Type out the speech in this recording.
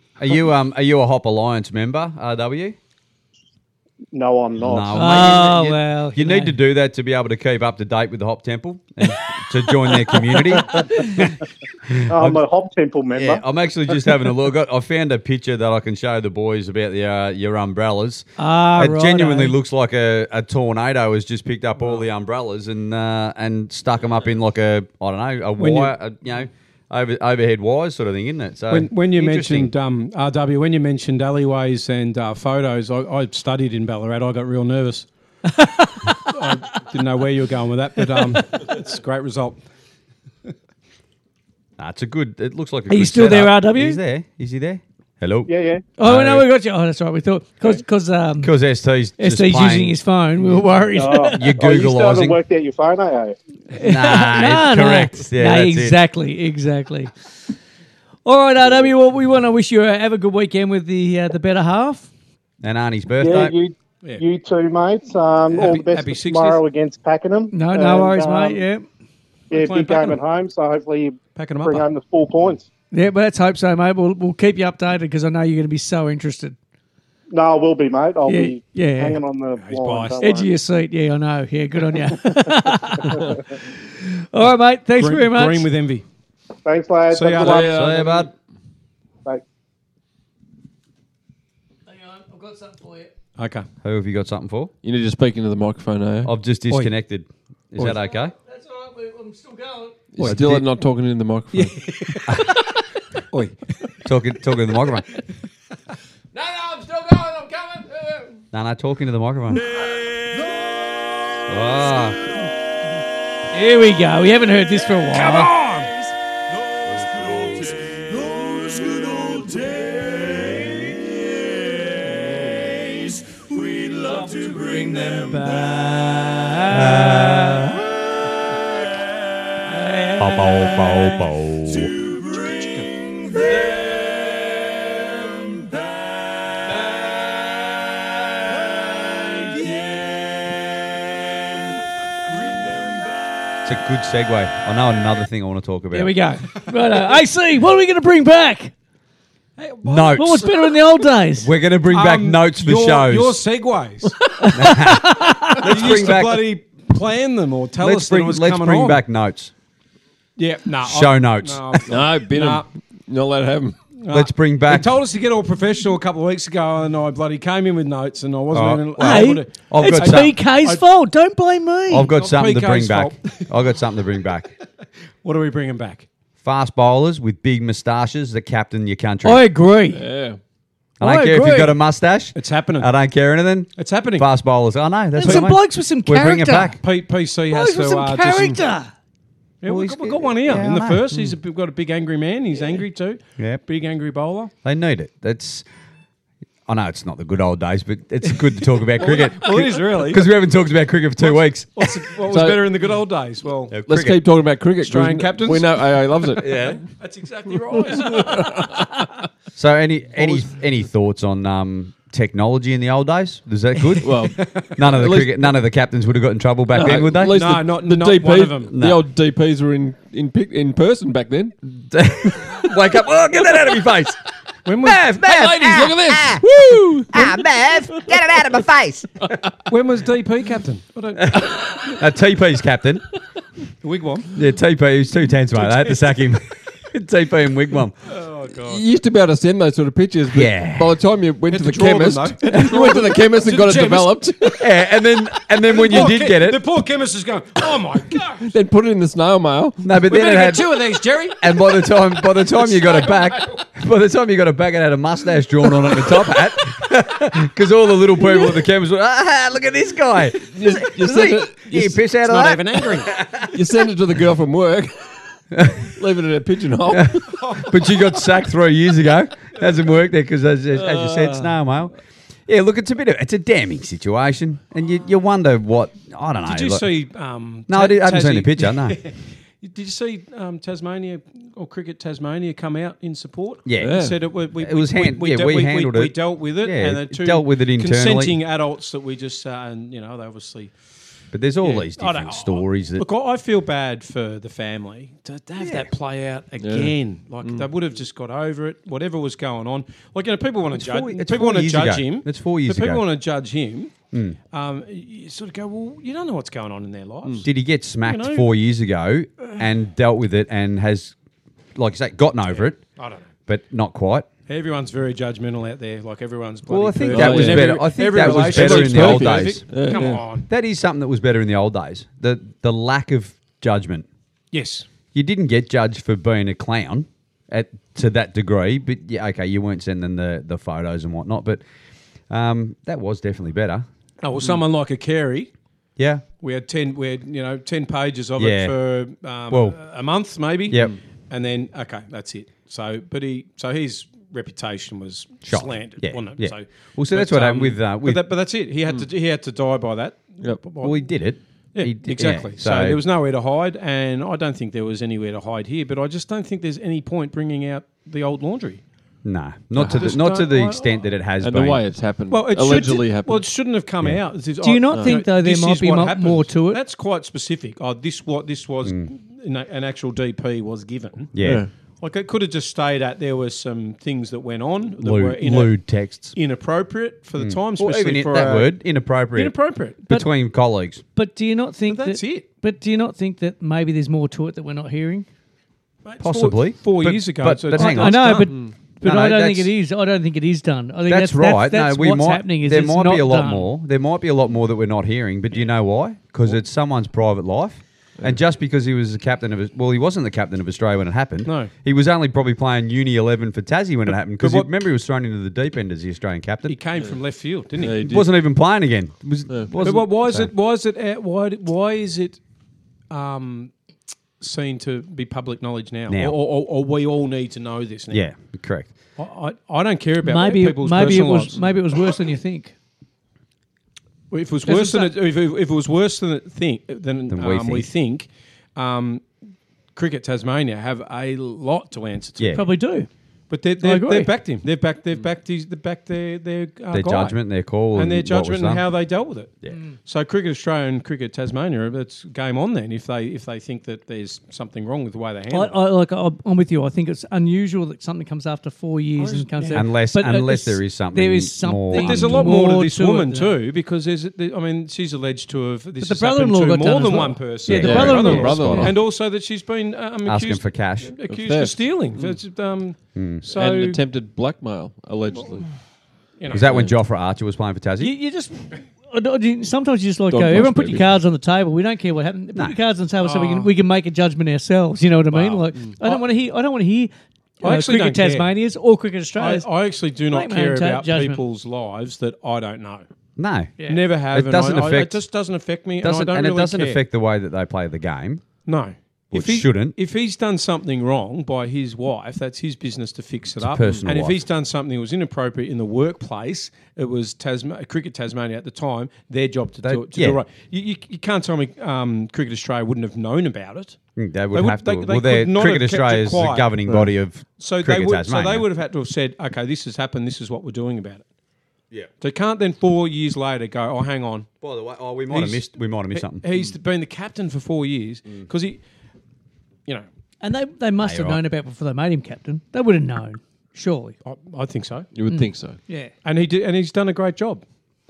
Are you um are you a Hop Alliance member, RW? no, I'm No, not. mate, Oh, well, You you need know. to do that to be able to keep up to date with the Hop Temple and to join their community. I'm a Hop Temple member. Yeah, I'm actually just having a look. I I found a picture that I can show the boys about the, uh, your umbrellas. Ah, it righto. genuinely looks like a, a tornado has just picked up all the umbrellas and uh, and stuck them up in like a I don't know a When you- wire, you, a, you know, over, overhead wires sort of thing, isn't it? So When, when you interesting. mentioned um, RW, when you mentioned alleyways and uh, photos, I, I studied in Ballarat. I got real nervous. I didn't know where you were going with that, but um, it's a great result. Nah, it's a good. It looks like. A you good still there, setup. RW? He's there. Is he there? Hello. Yeah, yeah. Oh, no, we got you. Oh, that's right. We thought, because um, Because ST's just SD's playing- using his phone, we were worried. Oh, You're oh, you still Googleizing. haven't worked out your phone, eh? eh? Nah, no, correct. No. Yeah, No, that's it. exactly, exactly. All right, RW. Well, we want to wish you uh, have a good weekend with the uh, the better half. And Arnie's Yeah, birthday. you, you too, mates. Um, all Happy- the best happy for tomorrow against Pakenham. No, And, no worries, um, mate. Yeah, yeah, playing big game Pakenham. at home. So hopefully you Packing them bring up. home the four points. yeah, but let's hope so, mate. We'll we'll keep you updated because I know you're going to be so interested. No, I will be, mate. I'll Yeah, be yeah. hanging on the he's line, biased. don't Edge of worry. your seat. Yeah, I know. Yeah, good on you. All right, mate. Thanks Green, very much. green with envy. Thanks, lads. See Have a ya. good See one. So yeah, bud. Bye. Hang on, I've got something for you. Okay. Who have you got something for? You need to speak into the microphone, eh? I've just disconnected. Is Oi. that okay? That's all right. I'm still going. You're still not talking into the microphone. Oi. talking talking to the microphone. No, no, I'm still going. I'm coming. No, no, talking to the microphone. Ah, Here we go. We haven't heard this for a while. Uh, bow, bow, bow. That's a good segue. I know another thing I want to talk about. There we go. Right, AC, what are we going to bring back? Notes. What was better in the old days? We're going to bring back notes for Um, your, shows. Your segues. let's you used bring to back. bloody plan them or tell let's us that it bring, was let's coming bring on. back notes. Yeah, no, Show I- notes. No, No, bit Nah. of not allowed to have them. Let's bring they back. told us to get all professional a couple of weeks ago, and I bloody came in with notes, and I wasn't Oh, even. well, I Hey, would've- I've it's got some- BK's fault. Don't blame me. I've got Not something to bring PK's back. fault. I've got something to bring back. What are we bringing back? Fast bowlers with big moustaches that captain your country. I agree. Yeah. I don't I care if agree. you've got a mustache. It's happening. I don't care anything. It's happening. Fast bowlers. I know. That's And what some I mean. blokes with some We're character. bringing back. P- PC has Blokes with to. some Uh, just- character. yeah, we've, got, we've got one here Yeah, in the I know. first. He's a, we've got a big angry man. He's angry too. Yeah. big angry bowler. They need it. That's. I know it's not the good old days, but it's good to talk about cricket Well, it is really. because we haven't talked about cricket for two weeks. What's, what was So- better in the good old days? Well, Let's keep talking about cricket. 'cause Australian we- captains? We know AA loves it. Yeah. that's exactly right. So, any any any thoughts on um, technology in the old days? Is that good? Well, none of the at least- cricket, none of the captains would have got in trouble back then, would they? Uh, at least No, the, not- the not DP, one of them. The No. old DPs were in in pic, in person back then. Wake up! Oh, get that out of my face! when was Mav, Mav, Ladies, ah, look at ah, this. Woo! ah, Mav, get it out of my face! when was DP captain? I don't. Uh, TP's captain. Wigwam. Yeah, TP. He was two tens, mate. I had to sack him. TP and Wigwam. You used to be able to send those sort of pictures, but Yeah. by the time you went to to the draw them, chemist, though. you went to the chemist and got it developed, Yeah, and then and then when you Poor did che- get The it, poor chemist is going, oh my God. then put it in the snail mail. no, but We then better it get had. two of these, Jerry. And by the time by the time you got it back, by the time you got it back, it had a mustache drawn on it and a top hat. Because all the little people at the cameras were, ah, look at this guy. You, you Does send he, it, you you, piss It's out of not that? even angry. you send it to the girl from work, leave it in a pigeonhole. but you got sacked three years ago. Hasn't worked there because, as, as as you Ah. said, snail mail. Yeah, look, it's a bit of it's a damning situation, and you, you wonder what I don't know. Did you like- see? Um, No, Ta- I, did, I haven't seen the Tassie- picture. No. Did you see um, Tasmania or Cricket Tasmania come out in support? Yeah. They said it. We, we, It was we- hand- we, yeah, dealt- we we, handled we, We it. dealt with it, Yeah, and the it two dealt with it internally. Consenting adults that we just, uh, and you know, they obviously. But there's all Yeah. these I don't- different I- stories that Look, I I feel bad for the family to, to have that play out again. Mm. Like they would have just got over it, whatever was going on. Like you know, people want to judge. four- it's people four want to years judge ago. him. It's four years But people ago. Mm. want to judge him. Um, you sort of go, well, you don't know what's going on in their lives. did he get smacked know- four years ago and dealt with it and has, like you say, gotten over it, I don't know. but not quite. Everyone's very judgmental out there. Like everyone's. Well, bloody I think perfect. that was Every- better- I think every that was relationship better in the is old perfect. days. Yeah, Come yeah. on. That is something that was better in the old days. The the lack of judgment. Yes. You didn't get judged for being a clown at to that degree, but yeah, okay, you weren't sending the the photos and whatnot, but um, that was definitely better. Oh, Mm. well, someone like a Carey. Yeah. We had ten. We had you know ten pages of Yeah. it for um, Well- a month maybe. Yep. And then okay, that's it. So, but he so his reputation was Shot. slanted, Yeah, wasn't it? yeah. So, Well, so that's what happened with, uh, with- but, that, but that's it. He had to he had to die by that. Yep. By- Well, he did it. yeah, He did- yeah, exactly. so, there was nowhere to hide, and I don't think there was anywhere to hide here. But I just don't think there's any point bringing out the old laundry. nah, not to the, Just not to Uh, don't- the I- extent that it has And been. the way it's happened, Well, it allegedly should, happened. Well, it shouldn't have come out. This is- Do you not I- think, though, there this might is be what mo- happened. more to it? That's quite specific. Oh, this what this was an, an actual DP was given. Mm. yeah. Yeah. Like it could have just stayed at there were some things that went on that were Lewd, in lewd texts. inappropriate for the time, Or especially even it, for that a- word, inappropriate. inappropriate. Between colleagues. But do you not think But that's that, it. But do you not think that maybe there's more to it that we're not hearing? Mate, it's possibly. four, four But- years ago. but- but it's hang not on. I know, done. but but No, I no, don't think it that's- is. I don't think it is done. I think That's, that's, That's, right. that's no, we what's might. happening. Is there it's might not be a lot done. more. There might be a lot more that we're not hearing. But do you know why? Because it's someone's private life. And just because he was the captain of, well, he wasn't the captain of Australia when it happened. No. he was only probably playing uni eleven for Tassie when it happened. Because what- remember he was thrown into the deep end as the Australian captain. He came from left field, didn't Yeah, he? he did. wasn't even playing again. Was, But wasn't- what, why is so- it? Why is it? out- Why? d- Why is it? Um, seen to be public knowledge now, Now. Or, or, or we all need to know this now. Yeah, correct. I, I, I don't care about Maybe people's maybe it personal was lives. maybe it was worse than you think. If it was worse than Isn't it, if, if if it was worse than it think than, Than we um, we think, um, cricket Tasmania have a lot to answer to. Yeah. Probably do. But they, they, agree. they've backed him. They've backed. They've backed. His, they backed their their, uh, Their guy. judgment, their call, and their and what was judgment and done. how they dealt with it. Yeah. Mm. So cricket Australia and cricket Tasmania, it's game on then. If they if they think that there's something wrong with the way they I, handle it. I, like I- I'm with you. I think it's unusual that something comes after four years and comes out. Unless- But uh, unless it's- there is something there is more something. Well, There's a lot more to this it woman than- too, because there's. I mean, she's alleged to have this the has happened brother-in-law to got more done as than well. one person. Yeah, the Yeah, brother-in-law. yeah, brother-in-law. and also that she's been um, Asking accused, Oh. for Mm. cash. accused of theft. stealing. That's, um, So and attempted blackmail allegedly. you know, Was that when Jofra Archer was playing for Tassie? You, you just I don't- you- sometimes you just like Dog go. punch, Everyone put your baby." cards on the table. We don't care what happened. Put your cards on the table so we Ah. can we can make a judgment ourselves. You know what I mean? Like Mm. I don't want to hear. I don't want to hear. I uh, actually cricket don't care. Tasmania's or cricket I, Australia's. I actually do not Make my care own ta- about judgment. people's lives that I don't know. no. Never have. It and doesn't I- I- affect- it just doesn't affect me. Doesn't, and I don't and really it doesn't care. affect the way that they play the game. No. Well, it shouldn't. If he's done something wrong by his wife, that's his business to fix it up. personal and if life. he's done something that was inappropriate in the workplace, it was Tasma- Cricket Tasmania at the time, their job to, They- do, it- to yeah. do it right. You, you, you can't tell me um, Cricket Australia wouldn't have known about it. Mm, They would would- have they- to. they well, could they're, not have Cricket kept it Australia is the quiet. governing body of So Cricket they, would, so Tasmania. they would have had to have said, okay, this has happened, this is what we're doing about it. Yeah. They can't then four years later go, oh, hang on. By the way, oh, we might have He's- missed. We might have missed something. He's been the captain for four years because he, you know, and they they must have you're right. known about before they made him captain. They would have known, surely. I, I think so. You would think so. Yeah. and he did, and he's done a great job.